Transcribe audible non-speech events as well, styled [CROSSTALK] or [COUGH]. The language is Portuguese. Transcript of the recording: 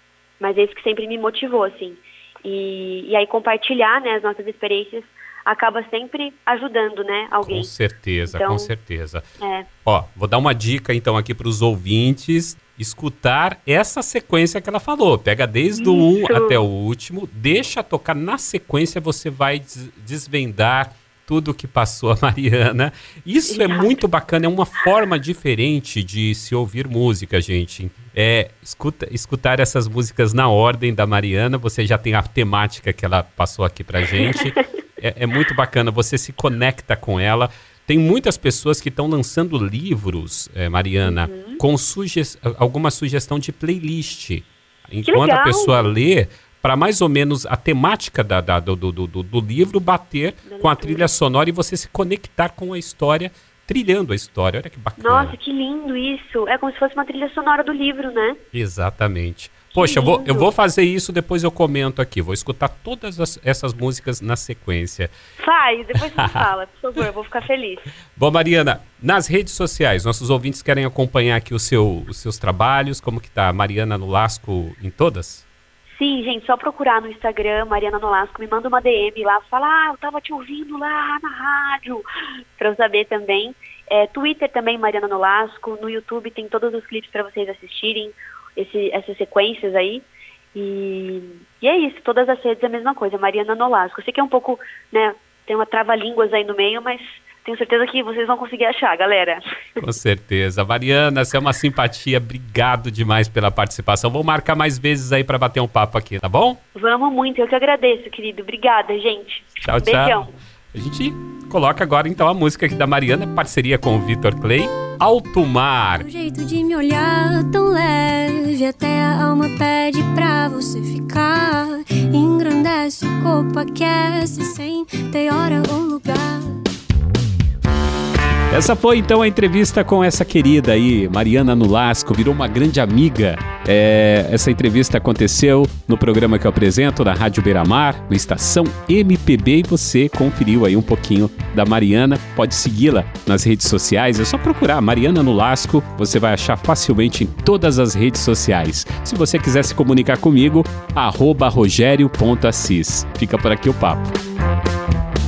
mas é isso que sempre me motivou, assim. E, e aí compartilhar, né, as nossas experiências acaba sempre ajudando, né, alguém. Com certeza, então, com certeza. É. Ó, vou dar uma dica então aqui para os ouvintes escutar essa sequência que ela falou. Pega desde o 1 até o último, deixa tocar na sequência, você vai desvendar tudo que passou a [LAUGHS] Mariana. Isso é muito bacana, é uma forma diferente de se ouvir música, gente. É, escuta, escutar essas músicas na ordem da Mariana, você já tem a temática que ela passou aqui pra gente. [LAUGHS] é, é muito bacana, você se conecta com ela. Tem muitas pessoas que estão lançando livros, é, Mariana, uhum. com suge alguma sugestão de playlist. Enquanto a pessoa lê, para mais ou menos a temática da, da do, do, do, do, livro bater da com a trilha sonora e você se conectar com a história, trilhando a história. Olha que bacana. Nossa, que lindo isso. É como se fosse uma trilha sonora do livro, né? Exatamente. Poxa, eu vou, eu vou fazer isso, depois eu comento aqui. Vou escutar todas as, essas músicas na sequência. Faz, depois me [LAUGHS] fala, por favor, eu vou ficar feliz. Bom, Mariana, nas redes sociais, nossos ouvintes querem acompanhar aqui o seu, os seus trabalhos, como que tá Mariana Nolasco em todas? Sim, gente, só procurar no Instagram, Mariana Nolasco, me manda uma DM lá, fala, ah, eu tava te ouvindo lá na rádio, [LAUGHS] pra eu saber também. É, Twitter também, Mariana Nolasco, no YouTube tem todos os clipes para vocês assistirem, esse, essas sequências aí. E, e, é isso, todas as redes é a mesma coisa, Mariana Nolasco. Eu sei que é um pouco, né, tem uma trava-línguas aí no meio, mas tenho certeza que vocês vão conseguir achar, galera. [LAUGHS] Com certeza. Mariana, você é uma simpatia. Obrigado demais pela participação. Vou marcar mais vezes aí para bater um papo aqui, tá bom? Vamos muito. Eu que agradeço, querido. Obrigada, gente. Tchau, tchau. A gente coloca agora então a música aqui da Mariana, parceria com o Vitor Clay, Alto Mar. O jeito de me olhar tão leve, até a alma pede pra você ficar. Engrandece o corpo, aquece sem ter hora ou lugar. Essa foi então a entrevista com essa querida aí, Mariana Nulasco, virou uma grande amiga. É, essa entrevista aconteceu no programa que eu apresento, na Rádio Beira-Mar, no Estação MPB, e você conferiu aí um pouquinho da Mariana. Pode segui-la nas redes sociais, é só procurar Mariana Nulasco, você vai achar facilmente em todas as redes sociais. Se você quiser se comunicar comigo, arroba rogério.assis. Fica por aqui o papo.